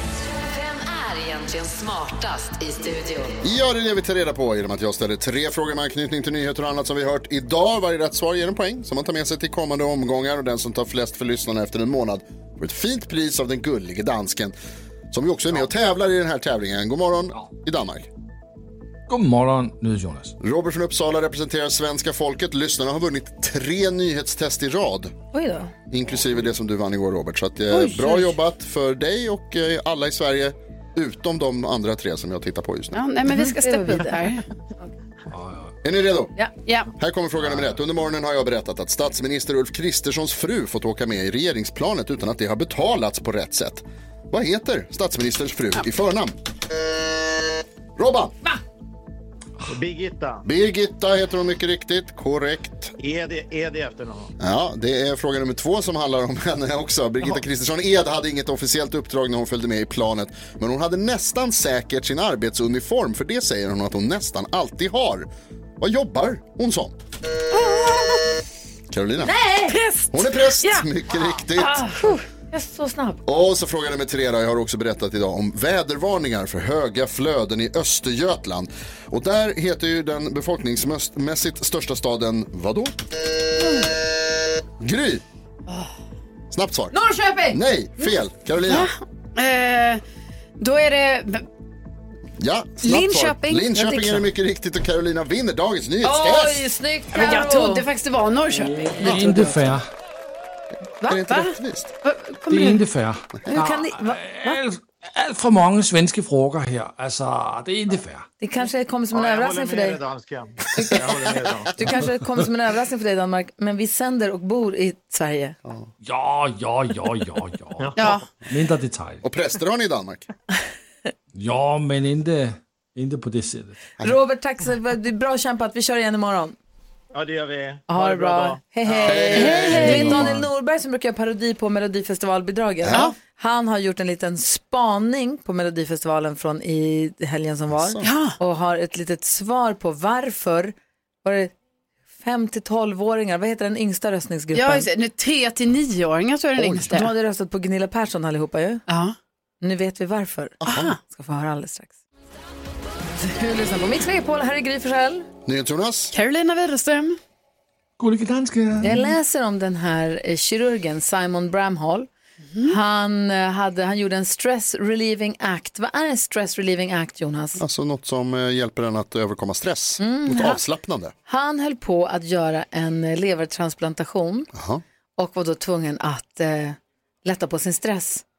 Vem är egentligen smartast i studion? Ja, det är det vi tar reda på genom att jag ställer tre frågor med anknytning till nyheter och annat som vi hört idag. Varje rätt svar ger en poäng som man tar med sig till kommande omgångar och den som tar flest för lyssnarna efter en månad får ett fint pris av den gullige dansken som ju också är med och tävlar i den här tävlingen. God morgon i Danmark. God morgon, Jonas. Robert från Uppsala representerar svenska folket. Lyssnarna har vunnit tre nyhetstest i rad, Oj då. inklusive det som du vann igår Robert. Så att, eh, Oj, bra oj. jobbat för dig och eh, alla i Sverige, utom de andra tre som jag tittar på just nu. Ja, nej, men vi ska Det var steppa upp vidare. här. Är ni redo? Ja, ja. Här kommer fråga nummer ett. Under morgonen har jag berättat att statsminister Ulf Kristerssons fru fått åka med i regeringsplanet utan att det har betalats på rätt sätt. Vad heter statsministerns fru i förnamn? Robban! Birgitta, Birgitta heter hon mycket riktigt. Korrekt. är det, är det efter någon? Ja, det är fråga nummer två som handlar om henne också. Birgitta Kristersson Ed hade inget officiellt uppdrag när hon följde med i planet, men hon hade nästan säkert sin arbetsuniform, för det säger hon att hon nästan alltid har. Vad jobbar hon som? Carolina. Ah. Nej! Präst! Hon är präst, Ja. mycket riktigt. Ah, puh, jag är så snabb. Och så fråga nummer tre då. Jag har också berättat idag om vädervarningar för höga flöden i Östergötland. Och där heter ju den befolkningsmässigt största staden vadå? Gry. Snabbt svar. Norrköping! Nej, fel. Carolina. Eh, då är det... Ja, snabbt Linköping. Svar. Jag Linköping tycker är det så. mycket riktigt och Carolina vinner dagens nyhetstest. Oj, snyggt Men jag Karo. trodde faktiskt det var Norrköping. Det är inte fair. Va? Är det inte Va? rättvist? Kommer Det är du? inte fair. Hur kan ni, va? Alt, alt for mange svenske frågor her. Altså, det er ikke fair. Det kanske kommer som en jag håller överraskning för med dig dig. dansken. Jag håller med dig dansken. Du kanske kommer som en överraskning för dig Danmark, men vi sänder och bor i Sverige. Ja, ja, ja, ja, ja. Ja. Mindre detalj. Och präster har ni i Danmark. Ja, men inte, inte på det sättet. Robert, tack så det är bra kämpat. Vi kör igen imorgon. Ja, det gör vi. Ha det bra. dag. Hej, hej. Du vet Daniel Norberg som brukar göra parodi på Melodifestivalbidraget. Ja. Han har gjort en liten spaning på Melodifestivalen från i helgen som var. Ja. Och har ett litet svar på varför var det 5 till 12-åringar, vad heter den yngsta röstningsgruppen? Ja, just det. nu 3 till 9-åringar tror jag är den yngsta. De hade röstat på Gunilla Persson allihopa ju. Ja. Nu vet vi varför. Aha. Ska få höra alldeles strax. Du lyssnar på Mix Megapol, här är Gry Forssell. NyhetsJonas. Carolina Widerström. Gullige danske. Jag läser om den här eh, kirurgen Simon Bramhall Han, eh, hade, han gjorde en stress relieving act. Vad är en stress relieving act Jonas? Alltså något som eh, hjälper en att överkomma stress. Mm, något ja. avslappnande. Han höll på att göra en eh, levertransplantation Jaha, och var då tvungen att eh, lätta på sin stress.